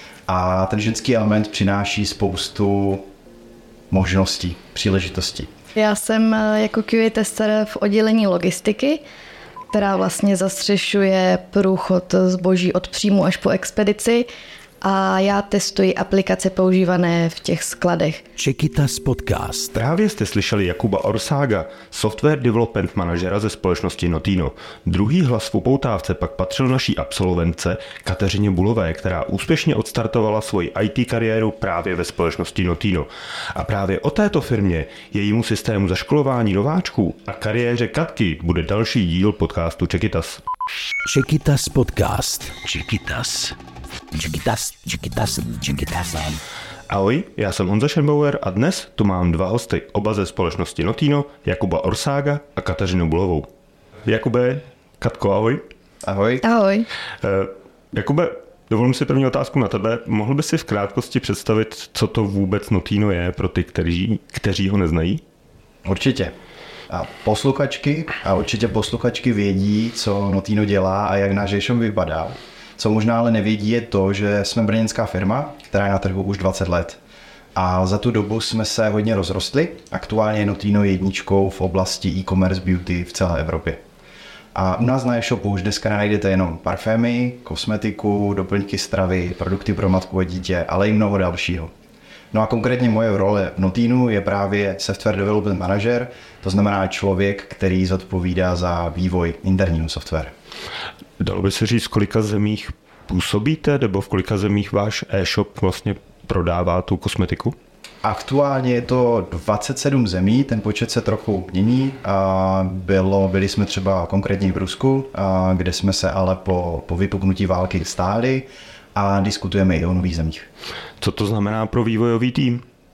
a ten ženský element přináší spoustu možností, příležitostí. Já jsem eh, jako QA tester v oddělení logistiky, která vlastně zastřešuje průchod zboží od příjmu až po expedici a já testuji aplikace používané v těch skladech. Čekitas Podcast. Právě jste slyšeli Jakuba Orsága, software development manažera ze společnosti Notino. Druhý hlas v upoutávce pak patřil naší absolventce Kateřině Bulové, která úspěšně odstartovala svoji IT kariéru právě ve společnosti Notino. A právě o této firmě, jejímu systému zaškolování nováčků a kariéře Katky bude další díl podcastu Čekitas. Čekitas Podcast. Čekitas. Čekitas, Čekitas, Čekitas. Ahoj, já jsem Honza Schembauer a dnes tu mám dva hosty, oba ze společnosti Notino, Jakuba Orsága a Kateřinu Bulovou. Jakube, Katko, ahoj. Ahoj. Ahoj. Eh, Jakube, dovolím si první otázku na tebe. Mohl by si v krátkosti představit, co to vůbec Notino je pro ty, kteří, kteří ho neznají? Určitě. A posluchačky, a určitě posluchačky vědí, co Notino dělá a jak náš e vypadá. Co možná ale nevědí je to, že jsme brněnská firma, která je na trhu už 20 let. A za tu dobu jsme se hodně rozrostli. Aktuálně je Notino jedničkou v oblasti e-commerce beauty v celé Evropě. A u nás na e-shopu už dneska najdete jenom parfémy, kosmetiku, doplňky stravy, produkty pro matku a dítě, ale i mnoho dalšího. No a konkrétně moje role v Notinu je právě Software Development Manager, to znamená člověk, který zodpovídá za vývoj interního software. Dalo by se říct, v kolika zemích působíte, nebo v kolika zemích váš e-shop vlastně prodává tu kosmetiku? Aktuálně je to 27 zemí, ten počet se trochu mění. A bylo, byli jsme třeba konkrétně v Rusku, a kde jsme se ale po, po vypuknutí války stáli a diskutujeme i o nových zemích. Co to znamená pro vývojový tým?